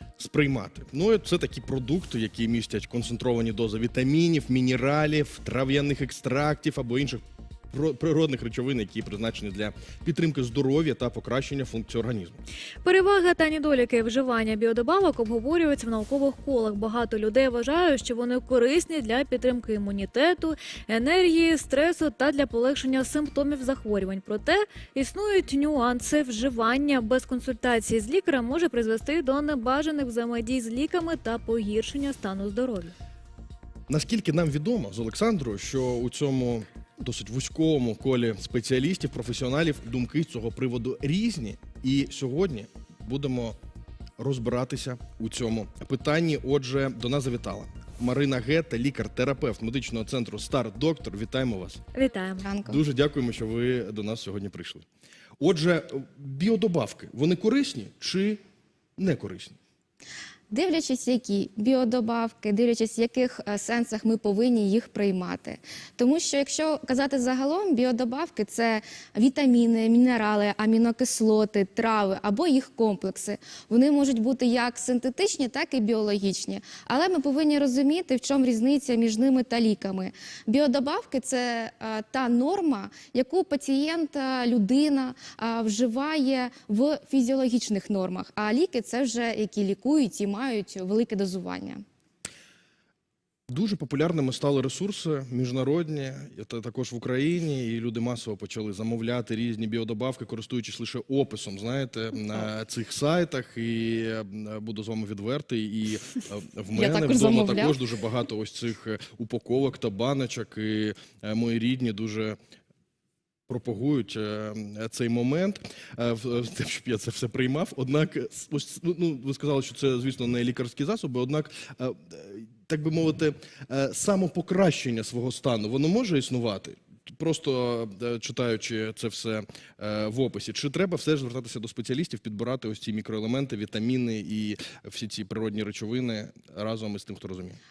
сприймати. Ну це такі продукти, які містять концентровані дози вітамінів, мінералів, трав'яних екстрактів або інших природних речовин, які призначені для підтримки здоров'я та покращення функцій організму. Переваги та недоліки вживання біодобавок обговорюються в наукових колах. Багато людей вважають, що вони корисні для підтримки імунітету, енергії, стресу та для полегшення симптомів захворювань. Проте існують нюанси вживання без консультації з лікарем може призвести до небажаних взаємодій з ліками та погіршення стану здоров'я. Наскільки нам відомо з Олександрою, що у цьому досить вузькому колі спеціалістів, професіоналів думки з цього приводу різні. І сьогодні будемо розбиратися у цьому питанні. Отже, до нас завітала Марина Гетта, лікар-терапевт медичного центру Стар Доктор. Вітаємо вас. Вітаємо. Ранку. Дуже дякуємо, що ви до нас сьогодні прийшли. Отже, біодобавки вони корисні чи не корисні? Дивлячись, які біодобавки, дивлячись, в яких е, сенсах ми повинні їх приймати. Тому що, якщо казати загалом, біодобавки це вітаміни, мінерали, амінокислоти, трави або їх комплекси. Вони можуть бути як синтетичні, так і біологічні. Але ми повинні розуміти, в чому різниця між ними та ліками. Біодобавки це е, та норма, яку пацієнт, е, людина вживає в фізіологічних нормах. А ліки це вже які лікують і мають велике дозування. Дуже популярними стали ресурси міжнародні, та- також в Україні, і люди масово почали замовляти різні біодобавки, користуючись лише описом, знаєте, на цих сайтах. І е, буду з вами відвертий. І е, в мене також вдома замовляв. також дуже багато ось цих е, упаковок та баночок. І мої рідні дуже. Пропагують е, цей момент, е, тим, щоб я це все приймав. Однак, е, ось ну, ну ви сказали, що це звісно не лікарські засоби. Однак, е, е, так би мовити, е, самопокращення свого стану воно може існувати. Просто е, читаючи це все е, в описі, чи треба все ж звертатися до спеціалістів, підбирати ось ці мікроелементи, вітаміни і всі ці природні речовини разом із тим, хто розуміє?